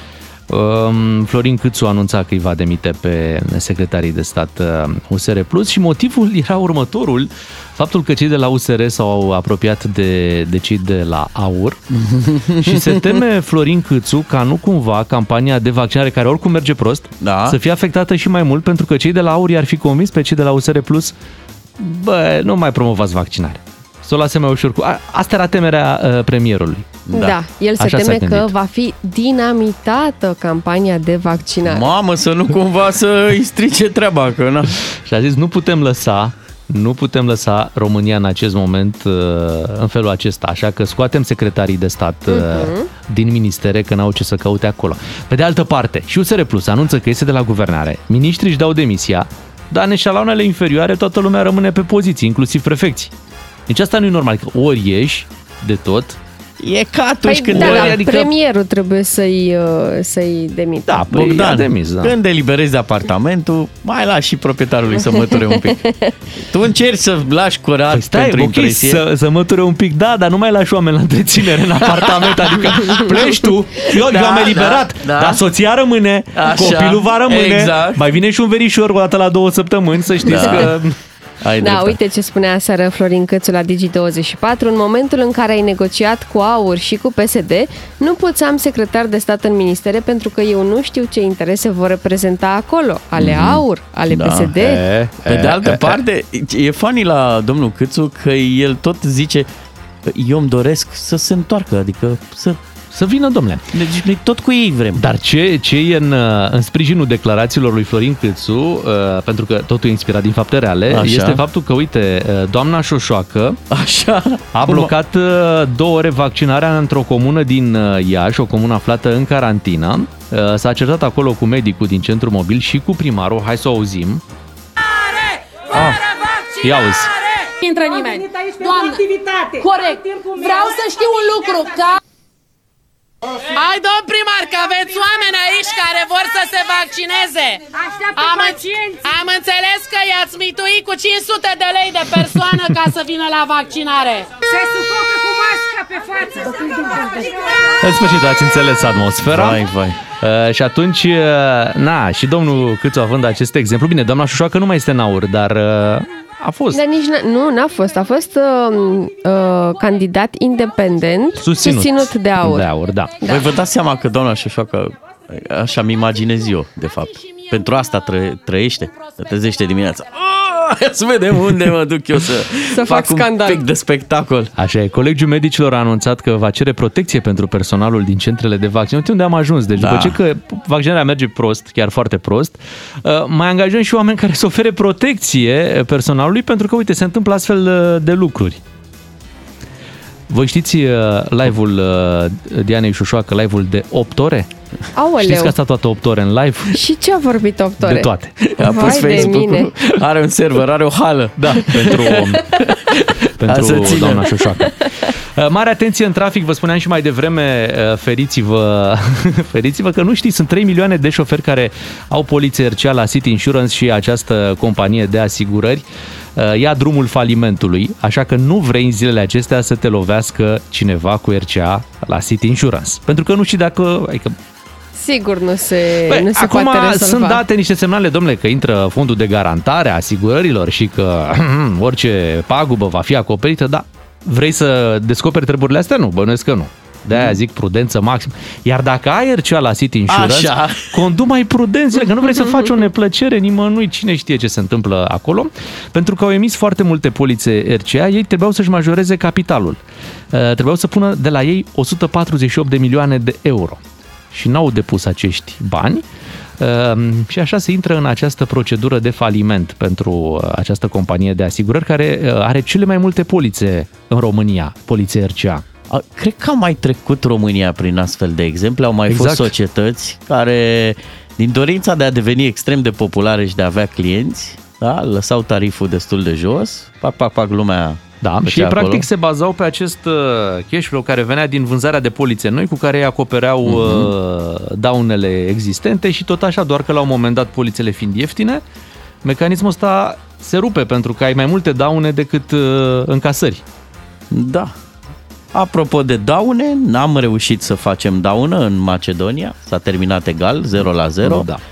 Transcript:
Um, Florin Câțu anunța că îi va demite pe secretarii de stat uh, USR Plus și motivul era următorul, faptul că cei de la USR s-au apropiat de, de cei de la AUR și se teme Florin Câțu ca nu cumva campania de vaccinare, care oricum merge prost, Da. să fie afectată și mai mult pentru că cei de la AUR i-ar fi convins pe cei de la USR Plus bă, nu mai promovați vaccinarea. Să o lase mai ușor cu... A, asta era temerea uh, premierului. Da, da. el se Așa s-a teme că gândit. va fi dinamitată campania de vaccinare. Mamă, să nu cumva să îi strice treaba, că na. Și a zis, nu putem lăsa, nu putem lăsa România în acest moment uh, în felul acesta, așa că scoatem secretarii de stat uh, din ministere, că n-au ce să caute acolo. Pe de altă parte, și USR Plus anunță că iese de la guvernare. Miniștrii își dau demisia, dar în eșaloanele inferioare toată lumea rămâne pe poziții, inclusiv prefecții. Deci asta nu e normal, că ori ieși de tot, E ca atunci păi, când... da, ori- da, premierul trebuie să-i, uh, să-i demită. Da, Păi, Bogdan, i-a demis, da. când eliberezi de apartamentul, mai lași și proprietarului să măture un pic. Tu încerci să lași curat Păi stai, pentru ok, impresie. să, să măture un pic, da, dar nu mai lași oameni la întreținere în apartament, adică pleci tu, eu, Da, eu am da, eliberat, da. dar soția rămâne, Așa, copilul va rămâne, exact. mai vine și un verișor o dată la două săptămâni, să știți Da. că... Ai Da, dreptate. uite ce spunea aseară Florin Cățu la Digi24. În momentul în care ai negociat cu AUR și cu PSD, nu pot să am secretar de stat în ministere pentru că eu nu știu ce interese vor reprezenta acolo. Ale AUR, ale Da. PSD. Pe de altă parte, e funny la domnul Câțu că el tot zice eu îmi doresc să se întoarcă, adică să Să vină, domnule. Deci noi tot cu ei vrem. Dar ce, ce e în, uh, în sprijinul declarațiilor lui Florin Câțu, uh, pentru că totul e inspirat din fapte reale, Așa. Așa. este faptul că, uite, uh, doamna Șoșoacă Așa. a Cum- blocat uh, două ore vaccinarea într-o comună din uh, Iași, o comună aflată în carantină. Uh, S-a certat acolo cu medicul din centru mobil și cu primarul. Hai să o auzim. Ah, ia auzi. intră nimeni. Doamnă, corect. Vreau să știu un lucru, ca... Ai, domn primar, că aveți oameni aici care vor să se vaccineze. Am, în- am înțeles că i-ați mituit cu 500 de lei de persoană ca să vină la vaccinare. În sfârșit, ați înțeles atmosfera. Vai, vai. Uh, și atunci, uh, na, și domnul Câțu având acest exemplu, bine, doamna Șușoacă nu mai este în aur, dar uh, a fost. Dar nici n- nu, n-a fost. A fost uh, uh, candidat independent Susținut. susținut de aur. De aur, da. Voi vă dați seama că doamna Șoșoacă, așa mi imaginez eu, de fapt. Pentru asta tră, trăiește, se trezește dimineața. "Ah, Ia să vedem unde mă duc eu să, Să fac un scandal." pic de spectacol. Așa e, Colegiul Medicilor a anunțat că va cere protecție pentru personalul din centrele de vaccin. Uite unde am ajuns. Deci da. Da. după ce că vaccinarea merge prost, chiar foarte prost, uh, mai angajăm și oameni care să ofere protecție personalului pentru că, uite, se întâmplă astfel uh, de lucruri. Voi știți uh, live-ul uh, Dianei Șușoacă, live-ul de 8 ore? Aoleu. Știți că a stat toată 8 ore în live? Și ce a vorbit 8 ore? De toate. A Vai pus de mine. Facebook-ul, are un server, are o hală. Da, pentru, Hai să pentru ținem. doamna Șoșoacă. Uh, Mare atenție în trafic, vă spuneam și mai devreme, uh, feriți-vă, feriți-vă că nu știți, sunt 3 milioane de șoferi care au poliție RCA la City Insurance și această companie de asigurări uh, ia drumul falimentului, așa că nu vrei în zilele acestea să te lovească cineva cu RCA la City Insurance. Pentru că nu știi dacă, adică Sigur nu se, Băi, nu se Păi, acum poate rezolva. sunt date niște semnale, domnule, că intră fondul de garantare a asigurărilor și că orice pagubă va fi acoperită, dar vrei să descoperi treburile astea? Nu, bănuiesc că nu. De-aia Mhm. zic prudență maxim. Iar dacă ai RCA la City Insurance, Așa. condu mai prudent, zile, că nu vrei să faci o neplăcere nimănui, cine știe ce se întâmplă acolo, pentru că au emis foarte multe polițe RCA, ei trebuiau să-și majoreze capitalul. Uh, Trebuiau să pună de la ei 148 de milioane de euro și n-au depus acești bani uh, și așa se intră în această procedură de faliment pentru uh, această companie de asigurări care uh, are cele mai multe polițe în România, polițe RCA. A, Cred că a mai trecut România prin astfel de exemple. Au mai exact. Exact. fost societăți care, din dorința de a deveni extrem de populare și de a avea clienți, da, lăsau tariful destul de jos, pac, pac, pac, lumea Da, făcea și ei acolo. practic se bazau pe acest uh, cash flow care venea din vânzarea de polițe noi cu care ei acopereau uh, Mhm. daunele existente și tot așa, doar că la un moment dat polițele fiind ieftine, mecanismul ăsta se rupe pentru că ai mai multe daune decât uh, încasări. Da. Apropo de daune, n-am reușit să facem daună în Macedonia. S-a terminat egal, 0 la 0. Da.